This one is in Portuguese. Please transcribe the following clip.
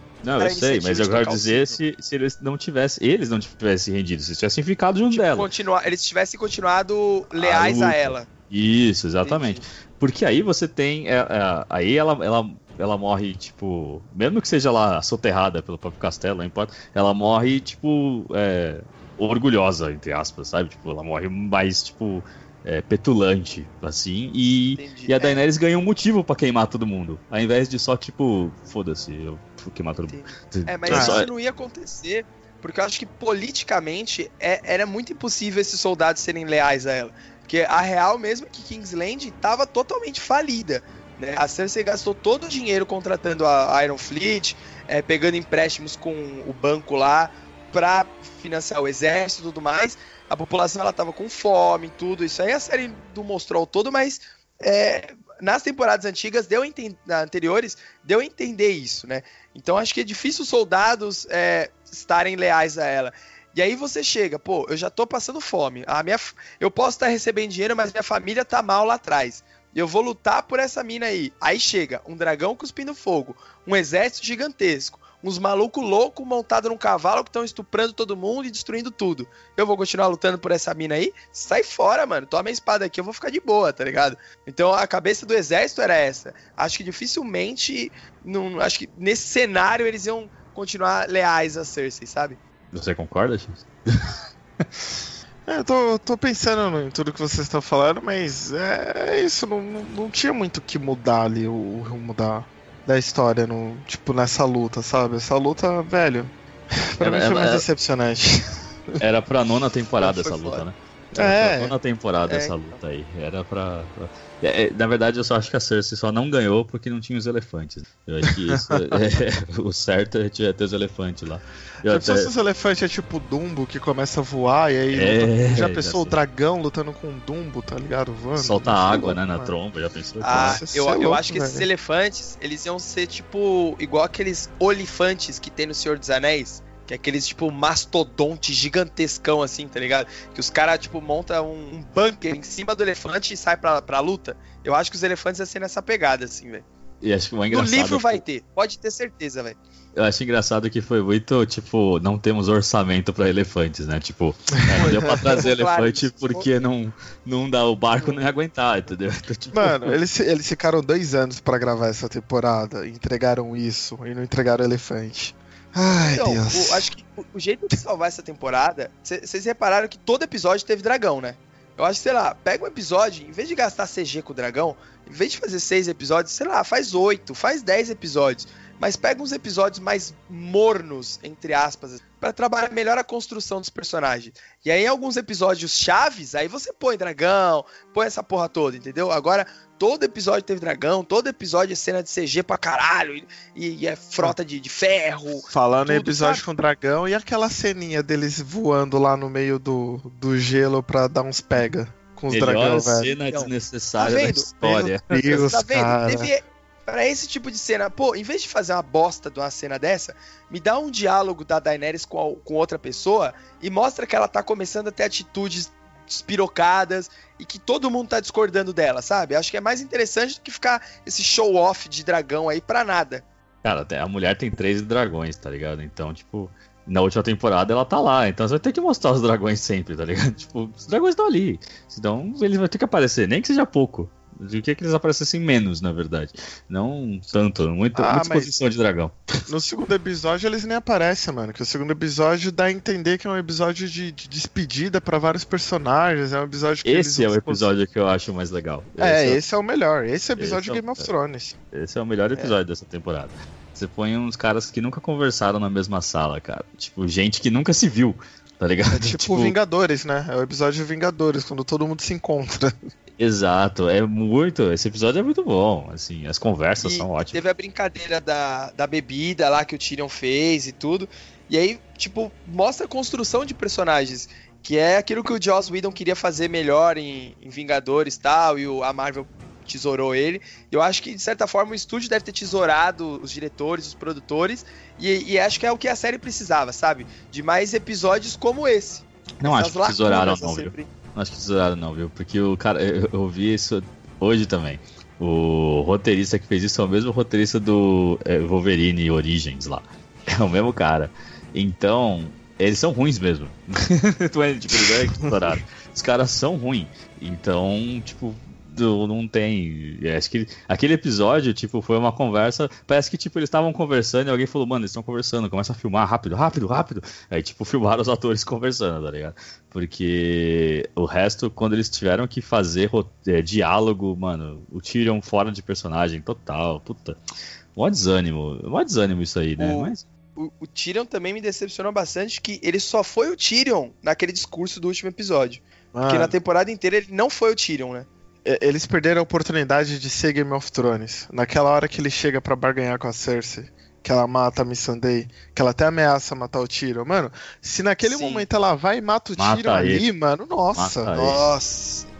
Não, eu sei, mas eu quero dizer se, se eles não tivessem. Eles não tivessem rendido, se eles tivessem ficado junto Tipo, dela. continuar, eles tivessem continuado leais a, luta. ela. Isso, exatamente. Entendi. Porque aí você tem. é, é, aí ela, ela, ela morre, tipo. Mesmo que seja lá soterrada pelo próprio castelo, não importa. Ela morre, tipo. é, orgulhosa, entre aspas, sabe? Tipo, ela morre mais, tipo. é, petulante, assim. E, Entendi. e a Daenerys ganha um motivo pra queimar todo mundo. Ao invés de só, tipo, foda-se, eu vou queimar todo mundo. É, mas Ah. isso não ia acontecer, porque eu acho que politicamente é- era muito impossível esses soldados serem leais a ela. Porque a real mesmo é que Kingsland estava totalmente falida. Né? A Cersei gastou todo o dinheiro contratando a Iron Fleet, é, pegando empréstimos com o banco lá pra financiar o exército e tudo mais. A população ela tava com fome e tudo. Isso aí a série não mostrou todo, mas é, nas temporadas antigas, deu anteriores, deu a entender isso, né? Então acho que é difícil os soldados é, estarem leais a ela. E aí você chega, pô, eu já tô passando fome. A minha, eu posso estar recebendo dinheiro, mas minha família tá mal lá atrás. Eu vou lutar por essa mina aí. Aí chega um dragão cuspindo fogo, um exército gigantesco, uns malucos loucos montados num cavalo que estão estuprando todo mundo e destruindo tudo. Eu vou continuar lutando por essa mina aí? Sai fora, mano. Toma a espada aqui, eu vou ficar de boa, tá ligado? Então a cabeça do exército era essa. Acho que dificilmente, não, acho que nesse cenário eles iam continuar leais a Cersei, sabe? Você concorda, X? É, eu tô, tô pensando em tudo que vocês estão falando, mas é, é isso, não, não, tinha muito o que mudar ali o, rumo da, da história, no, tipo, nessa luta, sabe? Essa luta, velho, pra Ela- mim foi mais ela- decepcionante. Era pra nona temporada essa luta, né? Era É. pra nona temporada É, essa então. luta aí. Era pra. pra- É, é, na verdade, eu só acho que a Cersei só não ganhou porque não tinha os elefantes. Eu acho que isso é, o certo é tinha ter os elefantes lá. Eu Já até- pensou se os elefantes é tipo Dumbo que começa a voar e aí É, luta- já já pensou o sei. dragão lutando com o Dumbo, tá ligado? Voando. solta é água, louco, né, na mano. tromba, já pensou? Ah, eu, isso é eu louco, acho que esses velho. elefantes, eles iam ser tipo igual aqueles olifantes que tem no Senhor dos Anéis, que é aqueles tipo mastodonte gigantescão assim, tá ligado? Que os caras tipo montam um, um bunker em cima do elefante e sai pra, pra luta. Eu acho que os elefantes iam ser nessa pegada assim, velho. E acho que o No engraçado. livro vai ter, pode ter certeza, velho. Eu acho engraçado que foi muito, tipo, não temos orçamento pra elefantes, né? Tipo, é, não deu pra trazer elefante porque não, não dá, o barco não ia aguentar, entendeu? Então, tipo, Mano, eles, eles ficaram dois anos pra gravar essa temporada, entregaram isso e não entregaram elefante. Ai, Então, Deus. o- acho que o, o jeito de salvar essa temporada, vocês repararam que todo episódio teve dragão, né? Eu acho que, sei lá, pega um episódio, em vez de gastar CG com o dragão, em vez de fazer seis episódios, sei lá, faz oito, faz dez episódios. Mas pega uns episódios mais mornos, entre aspas, pra trabalhar melhor a construção dos personagens. E aí, em alguns episódios chaves, aí você põe dragão, põe essa porra toda, entendeu? Agora, todo episódio teve dragão, todo episódio é cena de CG pra caralho, e, e é frota de, de ferro, Falando em tudo, episódio sabe? com dragão e aquela ceninha deles voando lá no meio do, do gelo pra dar uns pega com os melhor dragão, velho. cena Então, desnecessária tá da história. Meu Deus, tá vendo? cara. Teve pra esse tipo de cena, pô, em vez de fazer uma bosta de uma cena dessa, me dá um diálogo da Daenerys com, a- com outra pessoa e mostra que ela tá começando a ter atitudes despirocadas e que todo mundo tá discordando dela, sabe? Acho que é mais interessante do que ficar esse show off de dragão aí pra nada. Cara, a mulher tem três dragões, tá ligado? Então, tipo, na última temporada ela tá lá. Então você vai ter que mostrar os dragões sempre, tá ligado? Tipo, os dragões estão ali. Então eles vão ter que aparecer, nem que seja pouco. De que que eles aparecessem menos, na verdade. Não tanto, muita, Ah, muita exposição de dragão. No segundo episódio eles nem aparecem, mano. Que o segundo episódio dá a entender que é um episódio de, de despedida pra vários personagens. É um episódio que Esse é o episódio que eu acho mais legal. É, esse, esse é o melhor. Esse é o episódio Esse é o- Game of Thrones. esse é o melhor episódio dessa temporada. Você põe uns caras que nunca conversaram na mesma sala, cara. Tipo, gente que nunca se viu, tá ligado? É tipo, Vingadores, né? É o episódio Vingadores, quando todo mundo se encontra. Exato, é muito. Esse episódio é muito bom. Assim, as conversas E são ótimas. Teve a brincadeira da, da bebida lá que o Tyrion fez e tudo. E aí, tipo, mostra a construção de personagens. Que é aquilo que o Joss Whedon queria fazer melhor em, em Vingadores e tal. E o, a Marvel tesourou ele. Eu acho que, de certa forma, o estúdio deve ter tesourado os diretores, os produtores. E, e acho que é o que a série precisava, sabe? De mais episódios como esse. Não acho Essas que tesouraram, não, viu? Não acho que tesouraram, não, viu? Porque o cara, eu, eu vi isso hoje também. O roteirista que fez isso é o mesmo roteirista do é, Wolverine Origins lá. É o mesmo cara. Então, eles são ruins mesmo. É, tipo, eles é tesouraram. Os caras são ruins. Então, tipo, do- não tem. é, Acho que aquele episódio, tipo, foi uma conversa. Parece que, tipo, eles estavam conversando e alguém falou, mano, eles estão conversando, começa a filmar rápido, rápido, rápido. Aí, tipo, filmaram os atores conversando, tá ligado? Porque o resto, quando eles tiveram que fazer é, diálogo, mano, o Tyrion fora de personagem total, puta. Mó desânimo, mó desânimo isso aí, né? O- Mas, O, o Tyrion também me decepcionou bastante que ele só foi o Tyrion naquele discurso do último episódio. Porque Mano, na temporada inteira ele não foi o Tyrion, né? E- eles perderam a oportunidade de ser Game of Thrones. Naquela hora que ele chega pra barganhar com a Cersei, que ela mata a Missandei, que ela até ameaça matar o Tyrion. Mano, se naquele Sim. momento ela vai e mata o Mata Tyrion ali, ele. mano, nossa. Mata ele. Nossa.